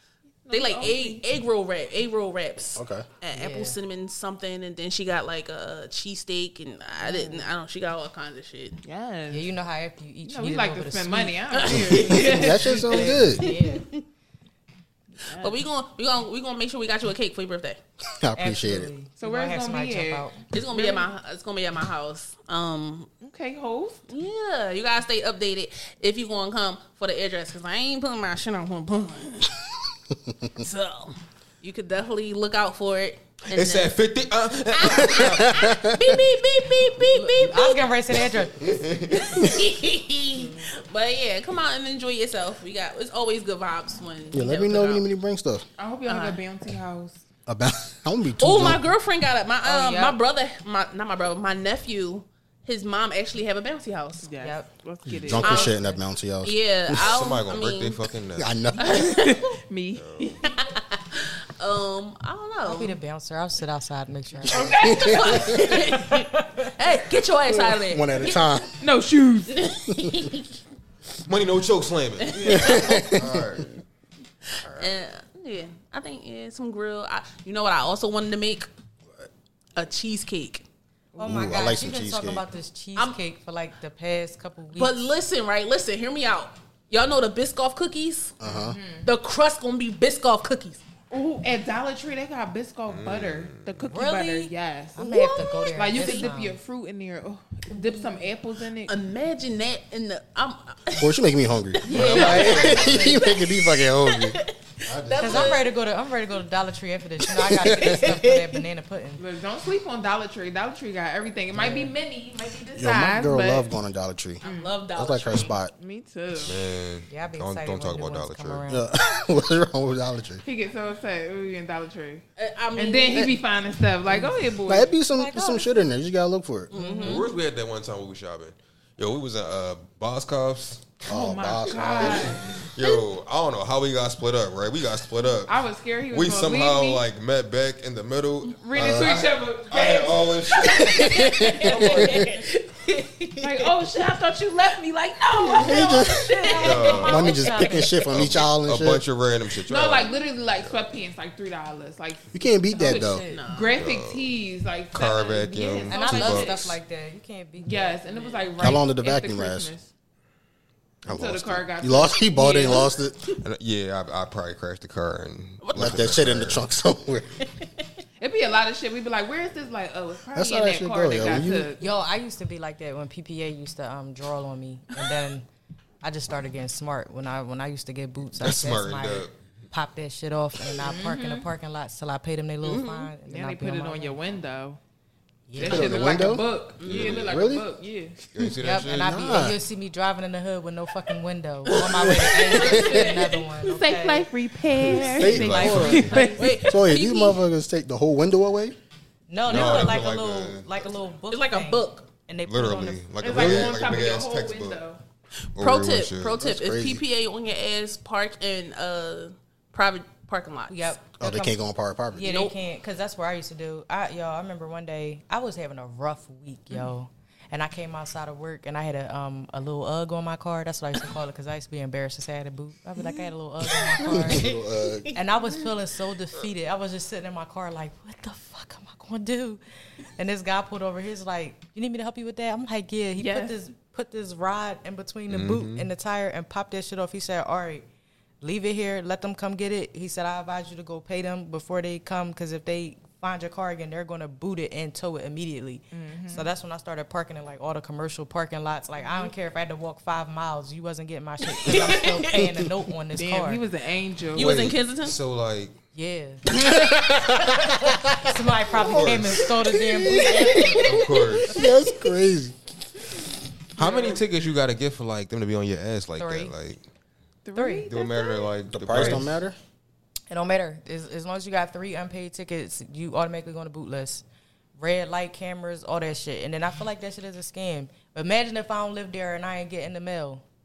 they like egg egg roll wrap, egg roll wraps. Okay. And apple Yeah. cinnamon something, and then she got like a cheesesteak, and I didn't, I don't. She got all kinds of shit. Yes. yeah. You know how after you eat, You you know, we need a like little to bit of spend sweet. money. I don't care. That shit sounds good. Yeah, But we gonna we gonna we gonna make sure we got you a cake for your birthday. I appreciate it. absolutely. So You where's might have gonna be somebody at? jump out. It's gonna be at my it's gonna be at my house. Um, okay, host. yeah, you gotta stay updated if you gonna come for the address, cause I ain't putting my shit on one so you could definitely look out for it. And It's then- at 50. Uh, uh, beep beep beep beep beep beep. I was gonna write to the address. but yeah, come out and enjoy yourself. We got it's always good vibes when. Yeah, let me know uh, when you when you bring stuff. I hope y'all Uh, have a bouncy house. About I'm gonna be too. Oh, my drunk. girlfriend got it. My um, Oh, yeah. my brother, my not my brother, my nephew, his mom actually have a bouncy house. Yes. Yep. Let's get it. Drunk as shit in that bouncy house. Yeah, I'll, somebody I gonna break mean, their fucking neck. I know. Me. um, I don't know. Be the bouncer. I'll sit outside and make sure. I- hey, get your ass out of there. One at a time. No shoes. Money no choke slamming. All right. Uh, yeah, I think yeah, some grill. I, you know what? I also wanted to make a cheesecake. Oh my Ooh, I god, like she some been cheesecake. talking about this cheesecake for like the past couple weeks. But listen, right? Listen, hear me out. Y'all know the Biscoff cookies. Uh-huh. The crust gonna be Biscoff cookies. Ooh, at Dollar Tree they got Biscoff Mm. butter, the cookie Really? butter. Yes. I'm gonna have to go there. Like you this can dip time. your fruit in there. Oh, dip some apples in it. Imagine that in the. I'm, Boy, she making me hungry. you making me fucking hungry. Cause I'm ready to go to I'm ready to go to Dollar Tree after this. You know I gotta get this stuff for that banana pudding. But don't sleep on Dollar Tree. Dollar Tree got everything. It might be Mm. mini, it might be this Yo, my size, girl but love going to Dollar Tree. love That's Dollar like Tree. her spot. me too. Man, Yeah, I'll be don't, excited. don't talk about when new Dollar ones come Tree. around. Yeah. What's wrong with Dollar Tree? He gets so upset. Ooh, you in Dollar Tree, Uh, I mean, Mm. and then he be finding stuff. Like, oh. Mm-hmm. go ahead, boy. Mm-hmm. Like, it be some some shit in there. You just gotta look for it. Where's we at that one time we was shopping? Yo, we was at uh, Boscov's. Oh, my Bob's god! Yo, I don't know how we got split up, right? We got split up. I was scared he was we gonna somehow leave me. like met back in the middle. uh, reading to each other. I had all this shit. like, oh shit! I thought you left me. Like, no, I feel all this Oh, shit. Let me just picking shit from each aisle and a shit. bunch of random shit. No, Y'all- like literally, like sweatpants, like three dollars. Like you can't beat Oh, that though. graphic tees, like Car seven. vacuum. Yes, And Two I love bucks. stuff like that. You can't be. yes, and it was like right long did the after vacuum last? Christmas. I Until the lost car it. got You lost. He bought it and Yeah. lost it. And, uh, yeah, I, I probably crashed the car and Left that shit in the trunk somewhere. It'd be a lot of shit. We'd be like, "Where is this?" Like, oh, it's probably That's how in that that shit car go, that yo. got When you- took. Yo, I used to be like that when PPA used to um, draw on me, and then I just started getting smart when I when I used to get boots. I That's just smartened might up. Pop that shit off, and I park in the parking lot till I paid them their little fine. And then Now I they be put it my on way. your window. Put That it shit on the look like a window? book. Yeah, it look like Really? a book. Yeah. You see that Yep, shit? and I be Nah. you'll see me driving in the hood with no fucking window on my way to another one. Okay? Safe life repair. They- Like, Wait, So yeah, these motherfuckers take the whole window away. no, they No, put it like a look like little a- like a little book. It's like a thing, book. and they put it on literally the, like a It's like big, on like top a of big your ass whole textbook. window. Over Pro there tip, with shit. pro tip That's is crazy. PPA on your ass park in uh private parking lots. Yep. Oh, they can't go on private property. Yeah, Nope. they can't. Cause that's where I used to do. I yo, I remember one day I was having a rough week, yo, and I came outside of work and I had a um a little UGG on my car. That's what I used to call it, cause I used to be embarrassed to say I had a boot. I'd be like, I had a little UGG on my car. Uh, And I was feeling so defeated. I was just sitting in my car, like, what the fuck am I going to do? And this guy pulled over. He's like, you need me to help you with that? I'm like, yeah. He put Yes. this put this rod in between the boot and the tire and popped that shit off. He said, all right, leave it here. Let them come get it. He said, I advise you to go pay them before they come because if they find your car again, they're going to boot it and tow it immediately. Mm-hmm. So that's when I started parking in like all the commercial parking lots. Like, I Mm-hmm. don't care if I had to walk five miles. You wasn't getting my shit 'cause I'm still paying a note on this Damn, car. he was an angel. You was in Kensington? So like, Yeah. Somebody probably came and stole the damn boot. of course. that's crazy. How many tickets you got to get for like them to be on your ass like Three. that? Like, Three. do it matter like the, Price don't matter. It don't matter. As, as long as you got three unpaid tickets, you automatically go on the boot list. Red light cameras, all that shit. And then I feel like that shit is a scam. Imagine if I don't live there and I ain't getting the mail.